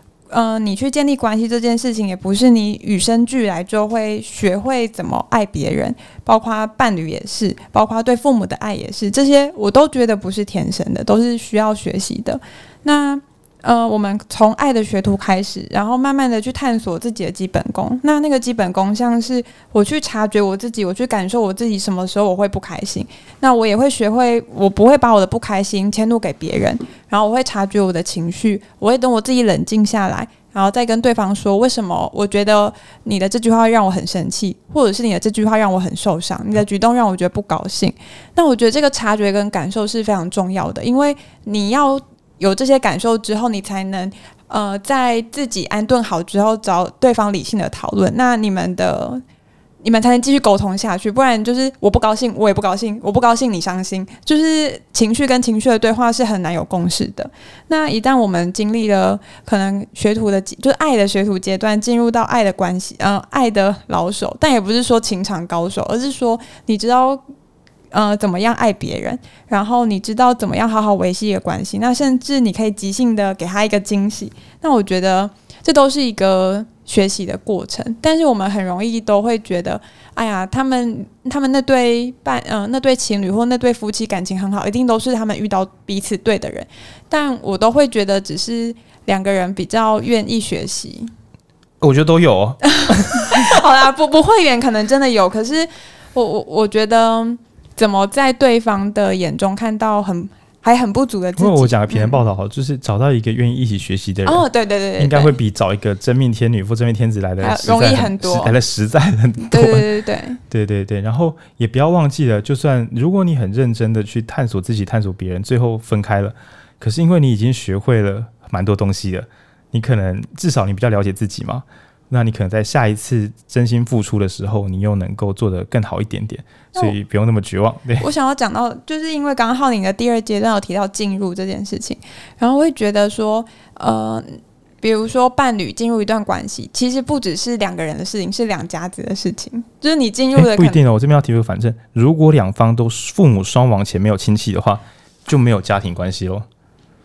嗯、你去建立关系这件事情，也不是你与生俱来就会学会怎么爱别人，包括伴侣也是，包括对父母的爱也是，这些我都觉得不是天生的，都是需要学习的。那。呃，我们从爱的学徒开始，然后慢慢的去探索自己的基本功。那那个基本功，像是我去察觉我自己，我去感受我自己什么时候我会不开心。那我也会学会，我不会把我的不开心迁怒给别人。然后我会察觉我的情绪，我会等我自己冷静下来，然后再跟对方说，为什么我觉得你的这句话让我很生气，或者是你的这句话让我很受伤，你的举动让我觉得不高兴。那我觉得这个察觉跟感受是非常重要的，因为你要。有这些感受之后，你才能呃，在自己安顿好之后，找对方理性的讨论。那你们的你们才能继续沟通下去。不然就是我不高兴，我也不高兴；我不高兴，你伤心。就是情绪跟情绪的对话是很难有共识的。那一旦我们经历了可能学徒的，就是爱的学徒阶段，进入到爱的关系，嗯、爱的老手，但也不是说情场高手，而是说你知道。呃，怎么样爱别人？然后你知道怎么样好好维系一个关系？那甚至你可以即兴的给他一个惊喜。那我觉得这都是一个学习的过程。但是我们很容易都会觉得，哎呀，他们他们那对伴，嗯、呃，那对情侣或那对夫妻感情很好，一定都是他们遇到彼此对的人。但我都会觉得，只是两个人比较愿意学习。我觉得都有、哦。好啦，不不会员可能真的有，可是我我我觉得。怎么在对方的眼中看到很还很不足的自己？因为我讲的平台报道好，就是找到一个愿意一起学习的人。哦，对对对，对，应该会比找一个真命天女或真命天子来的容易很多，来的实在很多。对对对对对，对对对。然后也不要忘记了，就算如果你很认真的去探索自己、探索别人，最后分开了，可是因为你已经学会了蛮多东西了，你可能至少你比较了解自己嘛。那你可能在下一次真心付出的时候，你又能够做得更好一点点，所以不用那么绝望。对，我想要讲到，就是因为刚刚浩宁的第二阶段有提到进入这件事情，然后我会觉得说，呃，比如说伴侣进入一段关系，其实不只是两个人的事情，是两家子的事情。就是你进入的、欸、不一定哦。我这边要提出，反正如果两方都父母双亡且没有亲戚的话，就没有家庭关系喽。